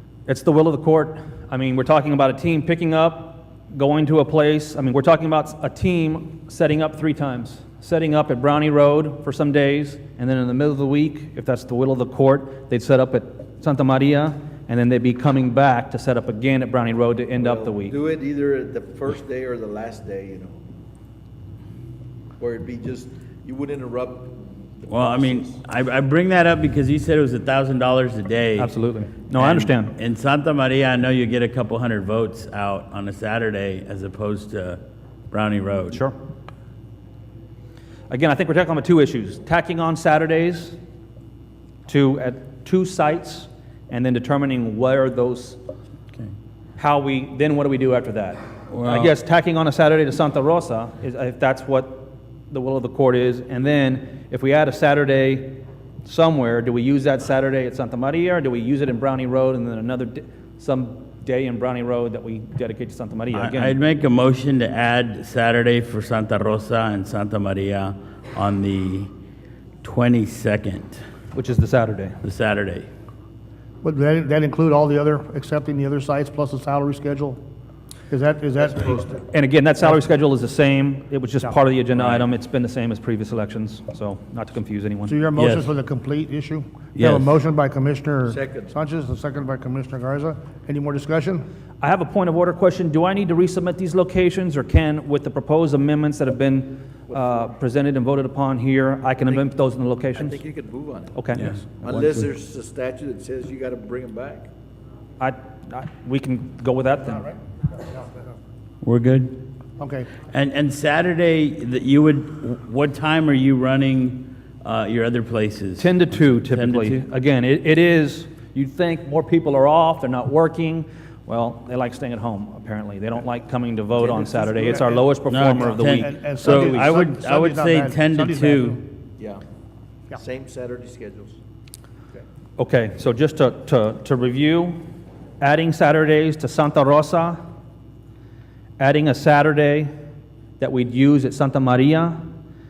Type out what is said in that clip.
It's the will of the court. I mean, we're talking about a team picking up, going to a place. I mean, we're talking about a team setting up three times. Setting up at Brownie Road for some days, and then in the middle of the week, if that's the will of the court, they'd set up at Santa Maria, and then they'd be coming back to set up again at Brownie Road to end up the week. Do it either the first day or the last day, you know? Or it'd be just, you would interrupt. the Well, I mean, I, I bring that up because you said it was a thousand dollars a day. Absolutely. No, I And understand. In Santa Maria, I know you get a couple hundred votes out on a Saturday as opposed to Brownie Road. Sure. Again, I think we're tackling the two issues, tacking on Saturdays to, at two sites, and then determining where those, Okay. how we, then what do we do after that? I Well- guess tacking on a Saturday to Santa Rosa is, if that's what the will of the court is, and then if we add a Saturday somewhere, do we use that Saturday at Santa Maria, or do we use it in Brownie Road, and then another, d- some day in Brownie Road that we dedicate to Santa Maria? Again, I- I'd make a motion to add Saturday for Santa Rosa and Santa Maria on the 22nd, Which is the Saturday. the Saturday. would that that include all the other, accepting the other sites plus the salary schedule? Is that, is that? And again, that salary schedule is the same. It was just part of the agenda item. It's been the same as previous elections, so not to confuse So anyone. your motion Yes. for the complete issue? You have a Yes. motion by Commissioner Second. Sanchez, a second by Commissioner Garza. Any more discussion? I have a point of order question. Do I need to resubmit these locations, or can, with the proposed amendments that have been uh, presented and voted upon here, I can amend those in the I locations? think you could move on it. Okay. Yes. Unless there's a statute that says you gotta bring them back. I, I- we can go with that then. We're good? Okay, And, and Saturday, that you would, what time are you running uh, your other places? 10 to 2 typically. 2? Again, it it is, you'd think more people are off, they're not working. Well, they like staying at home, apparently. They don't like coming to vote on Saturday. It's our lowest performer of the 10 week. And- and So Sunday- I would, Sun- I would Sunday's say not bad. 10 to Sunday's 2. Yeah. Yeah. Same Saturday schedules. Okay, so just to, to, to review, adding Saturdays to Santa Rosa, adding a Saturday that we'd use at Santa Maria,